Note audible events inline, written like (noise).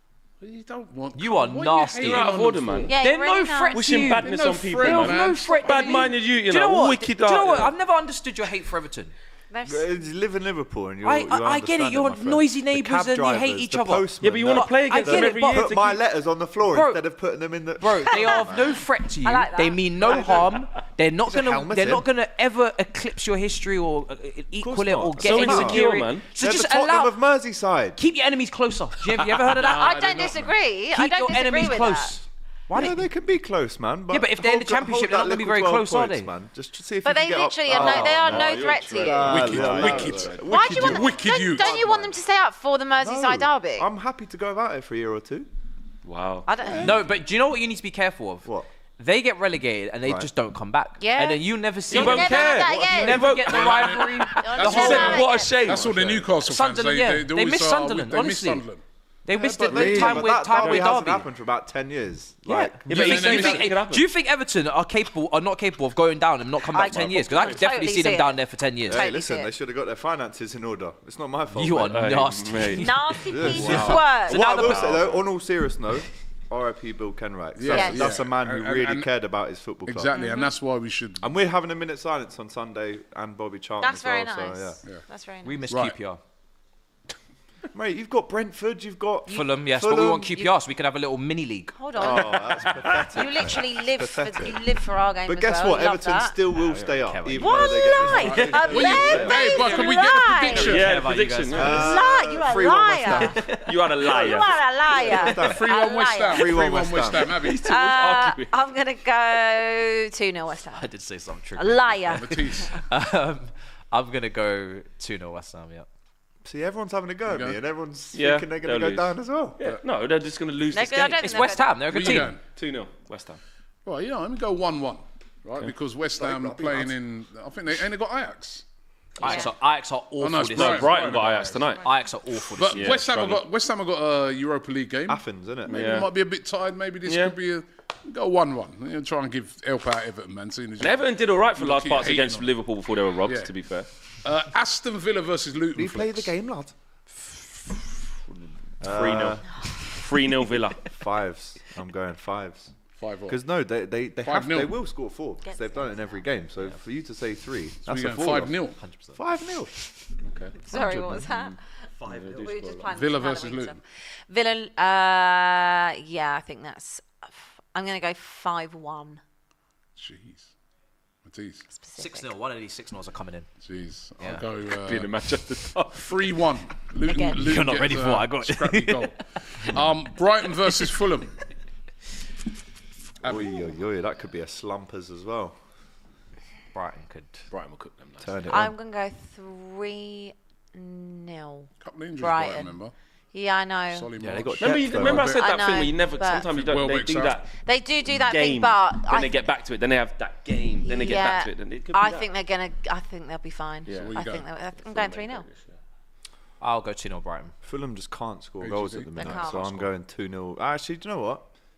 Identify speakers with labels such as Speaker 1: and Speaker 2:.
Speaker 1: you don't want.
Speaker 2: You are
Speaker 1: What
Speaker 2: nasty.
Speaker 1: hating
Speaker 2: You're out
Speaker 1: on
Speaker 3: of
Speaker 1: them
Speaker 3: order,
Speaker 1: for?
Speaker 3: man.
Speaker 4: Yeah,
Speaker 2: They're
Speaker 4: really
Speaker 2: no
Speaker 4: nice.
Speaker 2: threat to
Speaker 3: Wishing
Speaker 2: you.
Speaker 3: badness
Speaker 1: no
Speaker 3: on people,
Speaker 1: threat,
Speaker 2: They're
Speaker 3: man.
Speaker 1: man.
Speaker 2: no threat. to you.
Speaker 3: Bad-minded you, you
Speaker 2: Do you know
Speaker 3: know,
Speaker 2: what?
Speaker 3: wicked
Speaker 2: Do you know
Speaker 3: out
Speaker 2: what?
Speaker 3: there.
Speaker 2: I've never understood your hate for Everton.
Speaker 4: They're-
Speaker 5: You live in Liverpool and you're,
Speaker 2: I-
Speaker 5: you
Speaker 2: I- I get it,
Speaker 5: understand
Speaker 2: you're
Speaker 5: my friend.
Speaker 2: noisy
Speaker 5: The
Speaker 2: neighbours
Speaker 5: cab
Speaker 2: and you hate
Speaker 5: drivers,
Speaker 2: each
Speaker 5: the
Speaker 2: other.
Speaker 5: postman,
Speaker 3: Yeah, but you wanna
Speaker 5: that-
Speaker 3: play against
Speaker 2: I get
Speaker 3: them
Speaker 2: it,
Speaker 3: every
Speaker 2: but-
Speaker 3: year
Speaker 5: Put
Speaker 3: to
Speaker 5: my
Speaker 3: keep-
Speaker 5: letters on the floor
Speaker 2: Bro.
Speaker 5: instead of putting them in the.
Speaker 2: Bro, they are (laughs) of no threat to you.
Speaker 4: I like that.
Speaker 2: They mean no harm. They're not
Speaker 5: a
Speaker 2: gonna.
Speaker 5: helmet
Speaker 2: They're
Speaker 5: in.
Speaker 2: not gonna ever eclipse your history or uh, equal it
Speaker 5: not.
Speaker 2: or get
Speaker 3: So
Speaker 2: anywhere
Speaker 3: insecure,
Speaker 2: near it.
Speaker 3: man.
Speaker 2: So
Speaker 5: They're
Speaker 2: just
Speaker 5: the Tottenham
Speaker 2: allow.
Speaker 5: of Merseyside.
Speaker 2: keep your enemies closer. You ever, you ever heard of that?
Speaker 4: I don't disagree. I
Speaker 2: Keep
Speaker 4: don't
Speaker 2: your
Speaker 4: disagree
Speaker 2: enemies
Speaker 4: with
Speaker 2: close.
Speaker 4: that.
Speaker 2: Why
Speaker 5: yeah,
Speaker 2: don't
Speaker 5: they can be close, man. But
Speaker 2: Yeah, but if they're in the
Speaker 5: hold-
Speaker 2: Championship,
Speaker 5: hold
Speaker 2: they're
Speaker 5: that
Speaker 2: not gonna be
Speaker 5: little
Speaker 2: very
Speaker 5: 12
Speaker 2: close, are
Speaker 5: points,
Speaker 2: they?
Speaker 5: Man. Just to see if
Speaker 4: But
Speaker 5: you
Speaker 4: they
Speaker 5: can get
Speaker 4: literally
Speaker 5: up. Oh.
Speaker 4: are no. They are
Speaker 3: no,
Speaker 4: no
Speaker 3: you're
Speaker 4: threat to you.
Speaker 5: Ah,
Speaker 1: Wicked,
Speaker 5: yeah, yeah.
Speaker 1: wicked.
Speaker 4: Why do you want?
Speaker 1: Wicked
Speaker 4: don't,
Speaker 1: you.
Speaker 4: don't you want them to stay up for the Merseyside
Speaker 5: No,
Speaker 4: derby?
Speaker 5: I'm happy to go about it for a year or two.
Speaker 3: Wow.
Speaker 4: I don't.
Speaker 2: No, but do you know what you need to be careful of?
Speaker 5: What?
Speaker 2: They get relegated and they
Speaker 5: Right.
Speaker 2: just don't come back.
Speaker 4: Yeah.
Speaker 2: And then you never see
Speaker 4: You'll
Speaker 2: them.
Speaker 3: won't
Speaker 4: never have
Speaker 3: care.
Speaker 4: that
Speaker 3: What-
Speaker 4: again.
Speaker 2: You never get the rivalry.
Speaker 4: You'll
Speaker 2: the
Speaker 4: never
Speaker 2: whole-
Speaker 4: have
Speaker 3: What a
Speaker 4: it.
Speaker 3: shame.
Speaker 1: That's all the Newcastle
Speaker 2: Sunderland,
Speaker 1: fans. They,
Speaker 2: yeah.
Speaker 1: they,
Speaker 2: They
Speaker 1: always
Speaker 2: miss
Speaker 1: are-
Speaker 2: Sunderland,
Speaker 1: They miss
Speaker 2: honestly.
Speaker 1: Sunderland.
Speaker 2: They missed it.
Speaker 5: But
Speaker 2: They
Speaker 5: yeah,
Speaker 2: time
Speaker 5: but
Speaker 2: with
Speaker 5: that
Speaker 2: time
Speaker 5: derby
Speaker 2: with
Speaker 5: hasn't
Speaker 2: Derby.
Speaker 5: happened for about ten years.
Speaker 2: Yeah.
Speaker 5: Like,
Speaker 2: Yeah, but
Speaker 3: Yeah, and
Speaker 2: you think-
Speaker 3: then
Speaker 2: you
Speaker 3: it
Speaker 2: think-
Speaker 3: could happen.
Speaker 2: do you think Everton are capable are not capable of going down and not coming back ten years? Because I could definitely
Speaker 4: Totally
Speaker 2: see them
Speaker 4: see it.
Speaker 2: down there for ten years.
Speaker 5: Hey,
Speaker 4: Totally
Speaker 5: listen,
Speaker 4: see it.
Speaker 5: they should have got their finances in order. It's not my fault.
Speaker 2: You are
Speaker 5: mate.
Speaker 3: Hey,
Speaker 2: nasty.
Speaker 3: Uh, mate.
Speaker 4: Nasty piece of work.
Speaker 5: So
Speaker 2: now
Speaker 5: what I
Speaker 2: the
Speaker 5: will
Speaker 2: battle.
Speaker 5: say though, on all serious note, R.I.P. Bill Kenwright. So
Speaker 1: Yeah.
Speaker 5: that's,
Speaker 4: Yeah.
Speaker 5: that's a man who
Speaker 1: And- and-
Speaker 5: really
Speaker 1: and-
Speaker 5: cared about his football club.
Speaker 1: Exactly, and that's why we should.
Speaker 5: And we're having a minute silence on Sunday and Bobby Charlton.
Speaker 4: That's
Speaker 5: as well,
Speaker 4: very
Speaker 5: So,
Speaker 4: nice.
Speaker 5: yeah.
Speaker 4: That's very nice.
Speaker 2: We missed
Speaker 1: Right.
Speaker 2: QPR.
Speaker 5: Mate, you've got Brentford, you've got
Speaker 2: Fulham, yes, but we want QPR so we could have a little mini league.
Speaker 4: Hold on.
Speaker 5: Oh, that's
Speaker 4: (laughs)
Speaker 5: pathetic.
Speaker 4: You literally live for you live for our game.
Speaker 5: But
Speaker 4: as
Speaker 5: guess
Speaker 4: well.
Speaker 5: what?
Speaker 4: Love
Speaker 5: Everton
Speaker 4: that.
Speaker 5: still will stay up.
Speaker 2: care what
Speaker 5: even
Speaker 4: One
Speaker 5: though they get
Speaker 4: lie, a
Speaker 1: Well, you-
Speaker 4: bare-faced
Speaker 1: hey, but can we get a
Speaker 4: lie.
Speaker 1: prediction?
Speaker 3: Yeah,
Speaker 2: about you
Speaker 3: prediction.
Speaker 2: guys.
Speaker 3: yeah.
Speaker 4: Lie, you're a
Speaker 5: 3-1 West
Speaker 4: liar.
Speaker 3: You are a
Speaker 4: You are
Speaker 3: liar.
Speaker 4: a liar.
Speaker 1: Three
Speaker 4: A
Speaker 1: one West
Speaker 4: liar.
Speaker 1: Ham.
Speaker 5: 3-1
Speaker 1: West,
Speaker 5: West
Speaker 1: Ham. Abby.
Speaker 4: Uh,
Speaker 3: arguing.
Speaker 4: I'm gonna go two 0 West Ham.
Speaker 2: I did say something
Speaker 4: A
Speaker 2: tricky.
Speaker 4: liar.
Speaker 1: Matisse.
Speaker 2: (laughs) Um, I'm gonna go two 0 West Ham. Yeah.
Speaker 5: it. See, everyone's having a go at me, and everyone's
Speaker 3: Yeah,
Speaker 5: thinking they're going to
Speaker 3: they'll
Speaker 5: go
Speaker 3: lose.
Speaker 5: down as well.
Speaker 3: Yeah, No, they're just going to lose
Speaker 4: They're
Speaker 3: this
Speaker 4: good, I
Speaker 3: game. Uh,
Speaker 4: don't
Speaker 2: It's
Speaker 4: think
Speaker 2: West
Speaker 4: they're
Speaker 2: Ham. They're a
Speaker 1: Who
Speaker 2: good
Speaker 1: you going?
Speaker 2: team.
Speaker 3: 2 0 West Ham.
Speaker 1: Well, you know, I'm gonna go one-one, right? Because West Ham playing in, I think they ain't they got Ajax.
Speaker 2: Ajax are, Ajax are awful.
Speaker 1: no, it's
Speaker 2: this
Speaker 1: Brighton.
Speaker 3: No,
Speaker 2: season.
Speaker 3: Brighton got Ajax tonight.
Speaker 2: Ajax are awful. This
Speaker 1: But
Speaker 2: season.
Speaker 3: Yeah,
Speaker 1: West Ham have
Speaker 3: struggle.
Speaker 1: got West Ham have got a Europa League game.
Speaker 5: Athens, isn't it?
Speaker 1: Maybe they might be a bit tired. Maybe this
Speaker 3: Yeah.
Speaker 1: could be a Go one-one. try and give help out Everton, man. Seeing as you-
Speaker 3: Everton did all right for the
Speaker 1: Look
Speaker 3: last
Speaker 1: at
Speaker 3: parts
Speaker 1: hating
Speaker 3: against
Speaker 1: on
Speaker 3: Liverpool before they were robbed.
Speaker 1: Yeah.
Speaker 3: To be fair,
Speaker 1: Uh, Aston Villa versus Luton. You play the
Speaker 5: game, lad.
Speaker 3: three 0 three 0 Villa.
Speaker 5: Fives. I'm going fives.
Speaker 1: Five what?
Speaker 5: Because no, they they they,
Speaker 1: Five
Speaker 5: have,
Speaker 1: nil.
Speaker 5: they will score four because they've done it in every game. So for you to say three, that's
Speaker 1: we're
Speaker 5: a
Speaker 1: going
Speaker 5: four.
Speaker 1: 5-0.
Speaker 5: Five 0
Speaker 3: Okay.
Speaker 4: Sorry, what was that?
Speaker 3: Five
Speaker 4: We were just planning
Speaker 1: Villa
Speaker 4: some
Speaker 1: versus
Speaker 4: Halloween
Speaker 1: Luton.
Speaker 4: stuff. Villa, uh, yeah, I think that's. I'm going to go 5 1.
Speaker 1: Jeez. Matisse.
Speaker 2: Six 0 One of these six 0s are coming in.
Speaker 1: Jeez.
Speaker 2: Yeah.
Speaker 1: I'll go
Speaker 3: Be in a
Speaker 1: uh,
Speaker 3: match (laughs) at the top.
Speaker 1: 3-1. Luton,
Speaker 4: Again.
Speaker 1: Luton
Speaker 2: You're not
Speaker 1: gets
Speaker 2: ready for
Speaker 1: a
Speaker 2: what I got.
Speaker 5: (laughs)
Speaker 1: Scrappy goal. Um, Brighton versus Fulham.
Speaker 5: Oi, oi, oi, that could be a slumpers as well.
Speaker 2: Brighton could.
Speaker 3: Brighton will cook them. Nice.
Speaker 5: Turn it
Speaker 4: I'm
Speaker 5: on.
Speaker 4: going to go 3 0.
Speaker 1: Couple of injuries, Brighton,
Speaker 4: Brighton.
Speaker 1: remember?
Speaker 4: Yeah, I know.
Speaker 1: Solly
Speaker 5: Yeah, they got
Speaker 3: Remember, you,
Speaker 5: depth, though.
Speaker 3: remember I said
Speaker 4: I
Speaker 3: that thing
Speaker 4: know,
Speaker 3: where you never.
Speaker 4: but-
Speaker 3: Sometimes you don't. They
Speaker 1: Welbeck
Speaker 3: do
Speaker 1: sounds-
Speaker 3: that.
Speaker 4: They do do that
Speaker 3: game.
Speaker 4: thing, but
Speaker 3: then
Speaker 4: I
Speaker 3: they get back to it. Then they have that game. Then they get back to
Speaker 4: yeah,
Speaker 3: it. Then it could be
Speaker 4: I
Speaker 3: that.
Speaker 4: think they're gonna. I think they'll be fine.
Speaker 3: Yeah. So
Speaker 1: where you
Speaker 4: I
Speaker 1: going?
Speaker 4: think they'll, I think I'm going three 0
Speaker 2: I'll go two 0 Brighton.
Speaker 5: Fulham just can't score
Speaker 1: Who do you
Speaker 5: goals at
Speaker 1: think?
Speaker 5: the
Speaker 1: They
Speaker 5: minute,
Speaker 4: can't
Speaker 5: so I'm going two 0 Actually, do you know what?